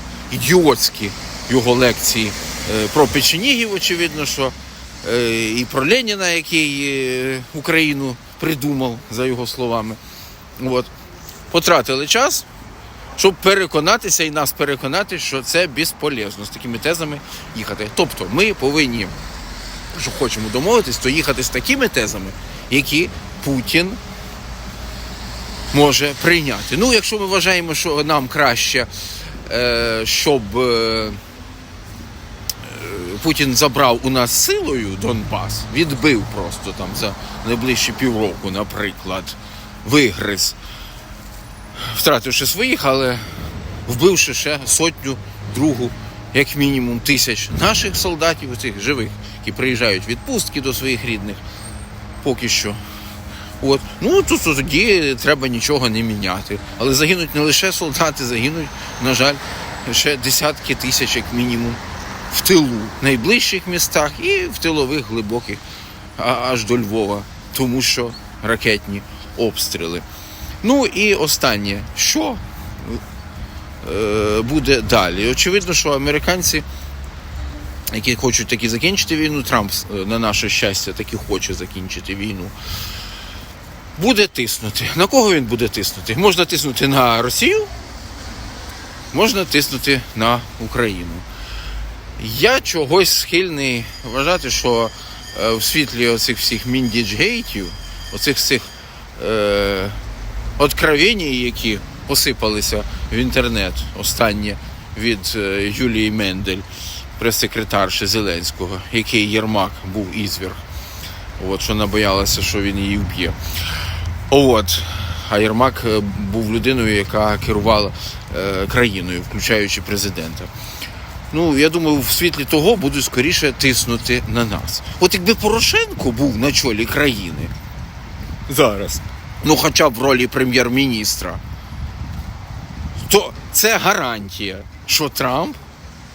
ідіотські його лекції е, про печенігів, очевидно, що е, і про Леніна, який е, Україну придумав, за його словами. От. Потратили час, щоб переконатися і нас переконати, що це безполезно з такими тезами їхати. Тобто ми повинні, що хочемо домовитись, то їхати з такими тезами, які Путін може прийняти. Ну, якщо ми вважаємо, що нам краще, щоб е, Путін забрав у нас силою Донбас, відбив просто там за найближчі півроку, наприклад, вигриз, втративши своїх, але вбивши ще сотню, другу, як мінімум, тисяч наших солдатів, цих живих, які приїжджають відпустки до своїх рідних, поки що. От. Ну то тоді треба нічого не міняти. Але загинуть не лише солдати, загинуть, на жаль, ще десятки тисяч, як мінімум, в тилу, в найближчих містах і в тилових глибоких, аж до Львова, тому що ракетні обстріли. Ну і останнє, що е, буде далі? Очевидно, що американці, які хочуть таки закінчити війну, Трамп е, на наше щастя таки хоче закінчити війну. Буде тиснути. На кого він буде тиснути? Можна тиснути на Росію, можна тиснути на Україну. Я чогось схильний вважати, що е, в світлі оцих всіх міндіджгейтів, оцих всіх е, откровень, які посипалися в інтернет останнє від е, Юлії Мендель, прес-секретарши Зеленського, який Єрмак був ізверг, от, що вона боялася, що він її вб'є. От. А Єрмак е, був людиною, яка керувала е, країною, включаючи президента. Ну, я думаю, в світлі того будуть скоріше тиснути на нас. От якби Порошенко був на чолі країни зараз, ну хоча б в ролі прем'єр-міністра, то це гарантія, що Трамп